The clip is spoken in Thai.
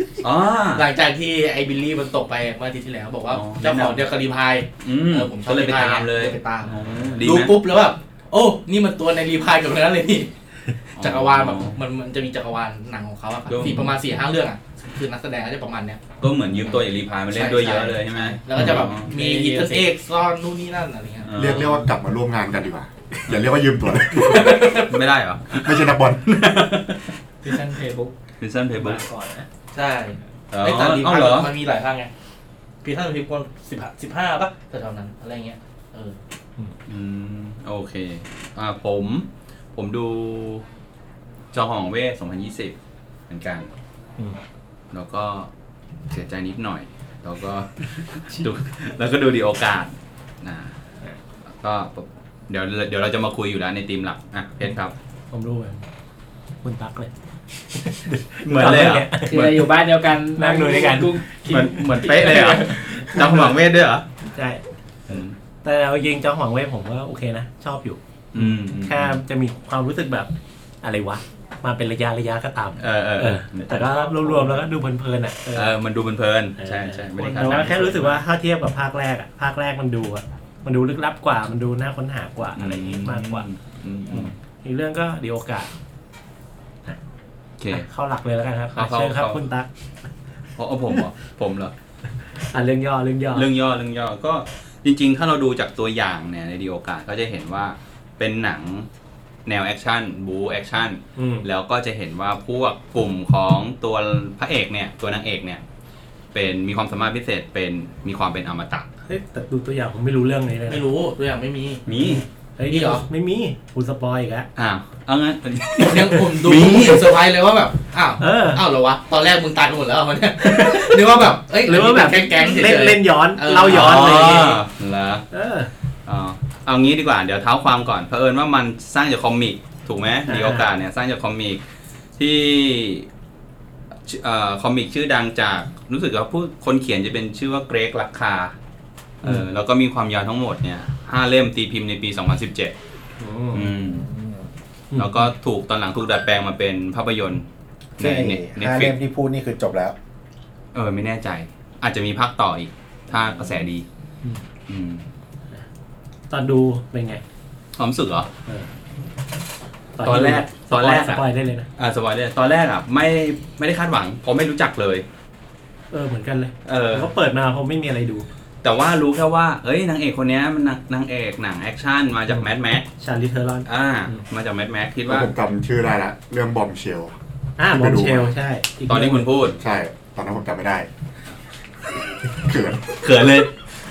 อ๋อ หลังจากที่ไอ้บิลลี่มันตกไปเมื่ออาทิตย์ที่แล้ว บอกว่า อ๋อ เจ้าของเดียวกบรีพาย อืม เออผมชอบ ก็เลยไป รีพาย ตามเลย ไปตาม อ๋อดี ดู ไหม ปุ๊บแล้วแบบโอ้ นี่มันตัวในรีพายกับเนั้นเลยนี่ จักรวาลแบบมันมันจะมีจักรวาลหนังของเขาอะครับสี่ประมาณสี่ห้าเรื่องอะคือนักแสดงก็จะประมาณเนี้ย ก็เหมือนยืมตัวอย่างรีพายมาเล่นด้วยเยอะเลยใช่ไหม แล้วก็จะแบบ อ๋อ มีอีเทนเอ็กซ์ซ่อนนู่นนี่นั่นอะไรเงี้ย อ๋อ เรียกเรียกว่ากลับมาร่วมงานกันดีกว่า อย่าเรียกว่ายืมตัวเลย ไม่ได้เหรอ ไม่ใช่นักบอล พิซซันเพย์บุ๊ก วินเซนต์เพเบิ มา ร์ ก่อนนะ ใช่ อ๋อ ไอ้ตามรี เอ้า พาย เหรอ มันมีหลายภาคไงพีท่านพิมพ์คนสิบห้าสิบห้าป่ะแถวๆนั้นอะไรเงี้ยเออ อืมโอเค อ่าผมผมดูจอหองเวท2020 เหมือนกัน อืม แล้วก็เสียใจนิดหน่อย แล้วก็ ดูแล้วก็ดูดีโอกาสนะแล้วก็ เดี๋ยวเดี๋ยวเราจะมาคุยอยู่แล้วในทีมหลักอ่ะเพชรครับ ผมรู้เหมือนคุณตั๊กเลย เหมือนเลยเหรอ คือเราอยู่บ้านเดียวกัน นั่งดูด้วยกัน เหมือนเหมือนเป๊ะเลยเหรอจำหวังเวทด้วยเหรอ ใช่ อืม แต่เอาจริงจองหวังเว่ยผมว่าโอเคนะ ชอบอยู่ อืม แค่จะมีความรู้สึกแบบอะไรวะ มาเป็นระยะระยะก็ตาม เออเออ เอ เอ อ อ แต่ก็รวมๆแล้วก็ดูเพลินๆอ่ะเออ เออมันดูเพลินๆใช่ใช่ไม่ได้คาด แต่ หวั ว่าง แค่รู้สึกว่าถ้าเทียบกับภาคแรกอ่ะภาคแรกมันดูอ่ะมันดูลึกลับกว่า มันดูน่าค้นหากว่าอะไรอย่างงี้มากกว่า อืมอืม อีกเรื่องก็ดีโอกาส โอเค อ่ะเข้าหลักเลยแล้วกันครับอ่ะ เข้า เชิญครับ เข้า คุณตั๊ก เพราะผมเหรอผมเหรอ อ่ะเรื่องย่อเรื่องย่อ เรื่องย่อเรื่องย่อก็จริง ๆ ถ้าเราดูจากตัวอย่างเนี่ยในดีโอกาสก็จะเห็นว่าเป็นหนังแนวแอคชั่นบูแอคชั่น อืม แล้วก็จะเห็นว่าพวกกลุ่มของตัวพระเอกเนี่ยตัวนางเอกเนี่ยเป็นมีความสามารถพิเศษเป็นมีความเป็นอมตะ เฮ้ยแต่ดูตัวอย่างผมไม่รู้เรื่องเลยเลย ไม่รู้ตัวอย่างไม่มี มี เฮ้ย มีเหรอ ไม่มีคุณสปอยอีกแล้ว อ้าวเอางั้น ผมยังผมดู มี ผมเซอร์ไพรส์เลยว่าแบบอ้าว เออ อ้าวเหรอวะตอนแรกมึงตายไปหมดแล้วมันเนี่ยนึกว่าแบบเอ้ย หรือว่าแบบ แก๊งๆฉยๆ เล่นเล่นย้อน เออ เล่าย้อนเลยางงี้ เหรอ เออ อ๋อเอางี้ดีกว่าเดี๋ยวเท้าความก่อนเผอิญว่ามันสร้างจากคอมิกถูกไหม อ่า ดีโอกาสเนี่ยสร้างจากคอมิกที่เอ่อคอมิกชื่อดังจากรู้สึกว่าผู้คนเขียนจะเป็นชื่อว่าเกรกลักคาเออแล้วก็มีความยาวทั้งหมดเนี่ยห้าเล่มตีพิมพ์ในปี 2017 อืม อืมแล้วก็ถูกตอนหลังถูกดัดแปลงมาเป็นภาพยนตร์ใน ที่ เน็ตเน็ต ห้า ฟิ เล่ ก มที่พูดนี่คือจบแล้ว เออไม่แน่ใจ อาจจะมีภาคต่ออีก ถ้ากระแสดี อืม อืม ตอนดูเป็นไง ความรู้สึกเหรอ ตอนแรก ตอนแรก ส อะ ปอยได้เลยนะ อ่าสปอยเลยตอนแรกอ่ะไม่ไม่ได้คาดหวังเพราะไม่รู้จักเลย เออเหมือนกันเลย เออ เขาเปิดมาผมไม่มีอะไรดู แต่ว่ารู้แค่ว่าเอ้ยนางเอกคนเนี้ยมันนางนางเอกหนังแอคชั่นมาจากแมดแม็ก ชาลีเทอรอน อ่า อืม มาจากแมดแม็กคิด แล้ว ว่า ผมจำชื่อได้ละเรื่องบอมเชล อ่าบที่ไป อม ดู เชล ใช่ก ตอนที่คุณพูด ใช่ ตอนนั้นผมจำไม่ได้เขิน เขินเลย